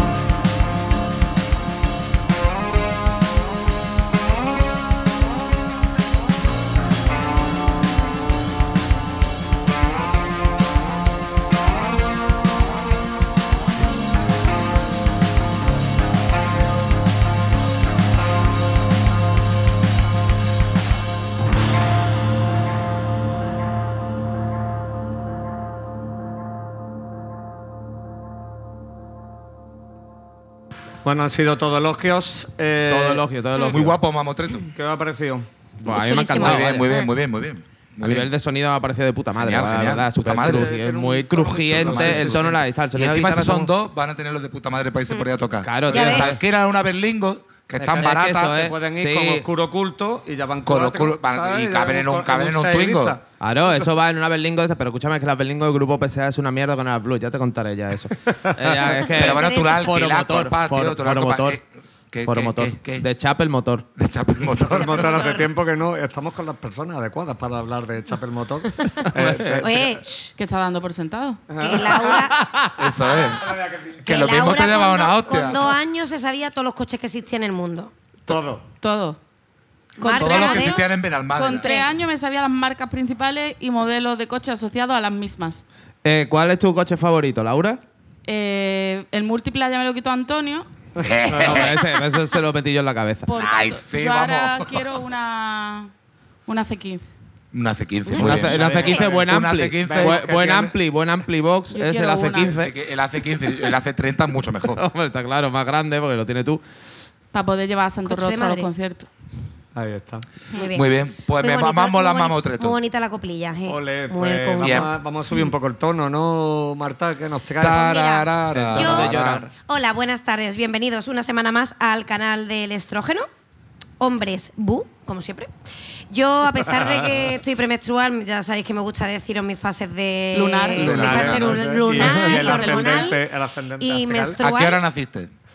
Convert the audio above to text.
Bueno, han sido todos elogios. eh, todo elogio, todo elogio. Muy guapo, mamotreto. ¿Qué os ha parecido? Buah, a mí me ha Chulísimo. encantado. Muy bien, vale. muy bien, muy bien, muy bien. A nivel de sonido me ha parecido de puta madre, Genial, la genial. verdad. Puta súper madre, cruji- tiene es un muy tono crujiente chulo, madre, el tono de la sí, distancia. El sí. Y sonido de encima si guitarra son como- dos, van a tener los de puta madre para irse por ahí a tocar. Claro, Ya tío. ves. ¿sabes? Que era una berlingo, que Es es tan que es que barata. eso eh. se es. pueden ir Sí. con oscuro culto y ya van ¿eh? Con cuatro, oscuro- van- ¿sabes? y Ya caben en un- con- caben en un seis Twingo. listas. Claro, eso va en una berlingo, de estas, pero escúchame que la berlingo del grupo PSA es una mierda con el Blue, ya te contaré ya eso. Eh, ya, es que Pero bueno, tú la Foro alquilas, motor, compa, tío, foro- tú la foro compa- motor, eh, ¿qué, foro qué, motor. qué, qué? De Chapel motor. De Chapel Motor. Chapel Motor hace tiempo que no. Estamos con las personas adecuadas para hablar de Chapel Motor. Eh, eh, Oye, shh, que está dando por sentado. que Laura, Eso es. Ah. Que lo mismo Laura te llevaba con una dos- hostia. Con dos años se sabía todos los coches que existían en el mundo. ¿eh? todo. Todo. Con todos tres los que años- existían en Benalmádena. Con tres años me sabía las marcas principales y modelos de coche asociados a las mismas. Eh, ¿Cuál es tu coche favorito, Laura? Eh, el múltiple ya me lo quitó Antonio. Eh, No, ese- eso se lo metí yo en la cabeza. Por Ay, tanto, sí, yo ahora vamos. quiero una, una C15. Una C15. muy Una bien. C- la C15 buen Una ampli. C15. Buen- Buen Yo ampli, buen ampli box, quiero es el una. AC15. El AC15, el AC30 es mucho mejor. Hombre, está claro, más grande porque lo tienes tú. Para poder llevar a Santo Coche de Rostro a los Madrid. conciertos. Ahí está. Muy bien. Muy bien. Pues Muy me bonita- mamamos la muy boni- mamotreto. Muy bonita la coplilla, eh. Ole, Muy pues bien. vamos, Bien. a, vamos a subir un poco el tono, ¿no, Marta? Que nos trae. Tararara. Yo- Tararara. de llorar. Hola, buenas tardes. Bienvenidos una semana más al canal del estrógeno. Hombres bu, como siempre. Yo, a pesar de que estoy premenstrual, ya sabéis que me gusta deciros mis fases de. Lunar. mis Lunar, fases ¿no? lu- lunar, Y el hormonal ascendente- el ascendente y astral. ¿A menstrual. qué hora naciste?